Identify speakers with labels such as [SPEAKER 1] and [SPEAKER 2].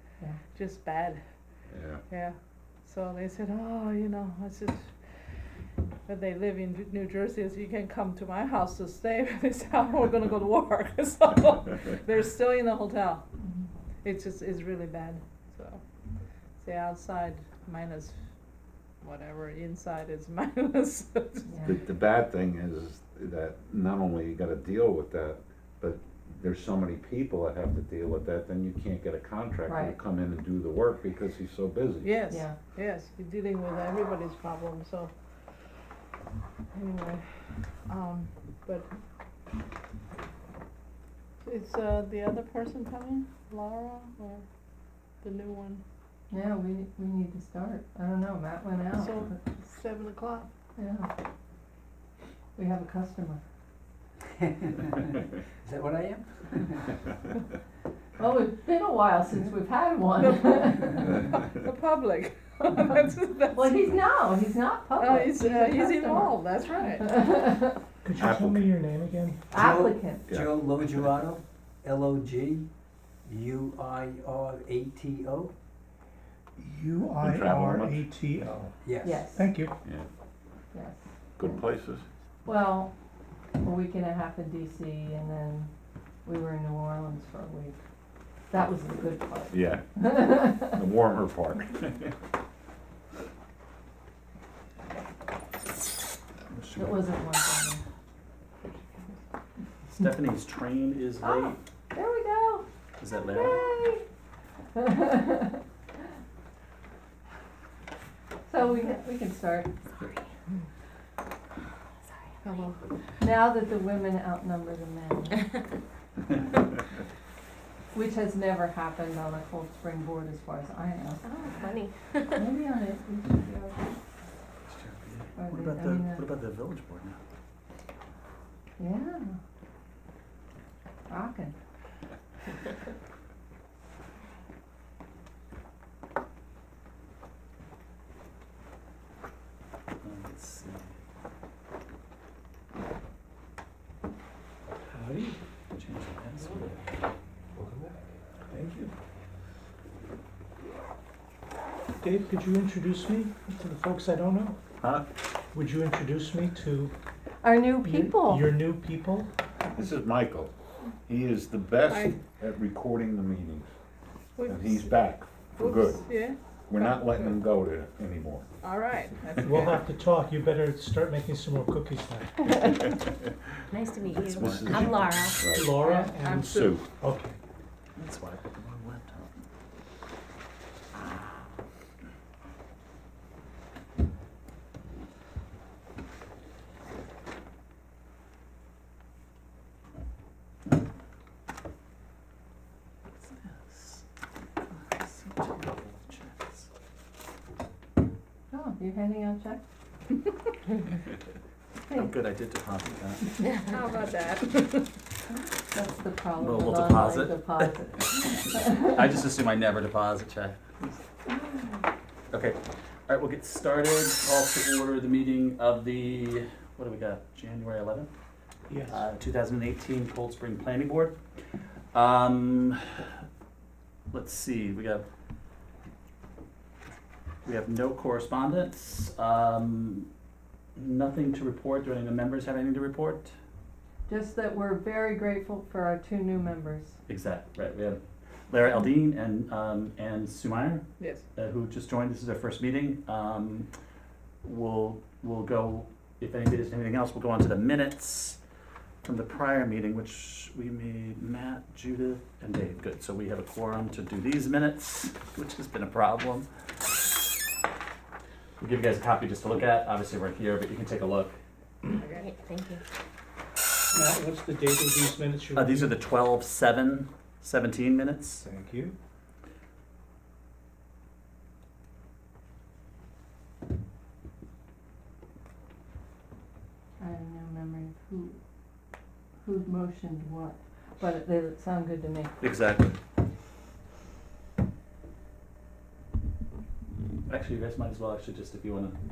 [SPEAKER 1] Yeah.
[SPEAKER 2] Just bad,
[SPEAKER 3] yeah.
[SPEAKER 2] yeah. So they said, oh, you know, I said, but they live in Ju- New Jersey, so you can come to my house to stay. They said, "Oh, we're gonna go to work, so they're still in the hotel.
[SPEAKER 1] Mhm.
[SPEAKER 2] It's just, it's really bad, so. Say outside minus whatever, inside is minus.
[SPEAKER 3] The,
[SPEAKER 1] Yeah.
[SPEAKER 3] the bad thing is that not only you gotta deal with that, but there's so many people that have to deal with that, then you can't get a contractor to
[SPEAKER 1] Right.
[SPEAKER 3] come in and do the work because he's so busy.
[SPEAKER 2] Yes,
[SPEAKER 1] Yeah.
[SPEAKER 2] yes, you're dealing with everybody's problem, so. Anyway, um, but. Is, uh, the other person coming, Laura, or the new one,
[SPEAKER 1] Yeah, we, we need to start. I don't know, Matt went out,
[SPEAKER 2] So-
[SPEAKER 1] but,
[SPEAKER 2] seven o'clock?
[SPEAKER 1] yeah. We have a customer.
[SPEAKER 4] Is that what I am?
[SPEAKER 1] Well, it's been a while since we've had one.
[SPEAKER 2] The public, that's, that's,
[SPEAKER 1] Well, he's, no, he's not
[SPEAKER 2] oh,
[SPEAKER 1] public.
[SPEAKER 2] he's,
[SPEAKER 1] a
[SPEAKER 2] uh, he's
[SPEAKER 1] customer.
[SPEAKER 2] involved, that's right.
[SPEAKER 5] Could you tell me your name again?
[SPEAKER 1] Applicant.
[SPEAKER 3] Yeah.
[SPEAKER 4] Joe Logirato, L O G U I R A T O?
[SPEAKER 5] U I R A T O.
[SPEAKER 4] Yes.
[SPEAKER 1] Yes.
[SPEAKER 5] Thank you.
[SPEAKER 3] Yeah,
[SPEAKER 1] Yes.
[SPEAKER 3] good places.
[SPEAKER 1] Well, a week and a half in DC and then we were in New Orleans for a week. That was the good part.
[SPEAKER 3] Yeah, the warmer part.
[SPEAKER 1] It wasn't one thing.
[SPEAKER 6] Stephanie's train is late.
[SPEAKER 1] Oh, there we go.
[SPEAKER 6] Is that loud?
[SPEAKER 1] Yay! So we can, we can start.
[SPEAKER 2] Hello.
[SPEAKER 1] Now that the women outnumber the men, which has never happened on a Cold Spring board as far as I know.
[SPEAKER 7] Oh, funny.
[SPEAKER 1] Maybe on it, we should go. Or
[SPEAKER 6] What
[SPEAKER 1] the-
[SPEAKER 6] about
[SPEAKER 1] I
[SPEAKER 6] the,
[SPEAKER 1] mean, uh,
[SPEAKER 6] what about the village board now?
[SPEAKER 1] Yeah. Rockin'.
[SPEAKER 6] Uh, Let's see. How do you change the password?
[SPEAKER 5] Thank you. Dave, could you introduce me to the folks I don't know?
[SPEAKER 3] Huh?
[SPEAKER 5] Would you introduce me to
[SPEAKER 1] Our new
[SPEAKER 5] your-
[SPEAKER 1] people.
[SPEAKER 5] your new people?
[SPEAKER 3] This is Michael. He is the best
[SPEAKER 2] Hi.
[SPEAKER 3] at recording the meetings, and he's
[SPEAKER 2] Oops.
[SPEAKER 3] back for good.
[SPEAKER 2] Oops, Yeah,
[SPEAKER 3] We're not letting him go to anymore.
[SPEAKER 2] all right, that's
[SPEAKER 5] We'll
[SPEAKER 2] good.
[SPEAKER 5] have to talk. You better start making some more cookies now.
[SPEAKER 7] Nice to meet you.
[SPEAKER 3] This is-
[SPEAKER 7] I'm Laura.
[SPEAKER 3] Right.
[SPEAKER 5] Laura
[SPEAKER 2] I'm
[SPEAKER 5] and,
[SPEAKER 2] Sue.
[SPEAKER 3] Sue.
[SPEAKER 5] okay.
[SPEAKER 6] That's why I put the wrong laptop. What's this? Oh, so terrible with checks.
[SPEAKER 1] Oh, you're handing out checks?
[SPEAKER 6] Oh, good, I did deposit that.
[SPEAKER 2] How about that?
[SPEAKER 1] That's the problem
[SPEAKER 6] Well,
[SPEAKER 1] with
[SPEAKER 6] we'll
[SPEAKER 1] online deposit.
[SPEAKER 6] I just assume I never deposit check. Okay, all right, we'll get started. Call to order the meeting of the, what do we got, January eleventh?
[SPEAKER 5] Yes.
[SPEAKER 6] uh, 2018 Cold Spring Planning Board. Um, let's see, we got, we have no correspondence, um, nothing to report. Do any of the members have anything to report?
[SPEAKER 1] Just that we're very grateful for our two new members.
[SPEAKER 6] Exact, right, we have Lara Eldine and, um, and Sue Meyer,
[SPEAKER 2] Yes,
[SPEAKER 6] uh, who just joined, this is their first meeting. Um, we'll, we'll go, if anybody does anything else, we'll go on to the minutes from the prior meeting, which we made Matt, Judith, and Dave. Good, so we have a quorum to do these minutes, which has been a problem. We'll give you guys a copy just to look at, obviously we're here, but you can take a look.
[SPEAKER 2] okay.
[SPEAKER 7] Great, thank you.
[SPEAKER 5] Matt, what's the date of these minutes? you're
[SPEAKER 6] Uh, these are the
[SPEAKER 5] reviewing?
[SPEAKER 6] twelve, seven, seventeen minutes.
[SPEAKER 5] Thank you.
[SPEAKER 1] I have no memory of who, who motioned what, but they sound good to me.
[SPEAKER 6] Exactly. Actually, you guys might as well, actually, just if you wanna,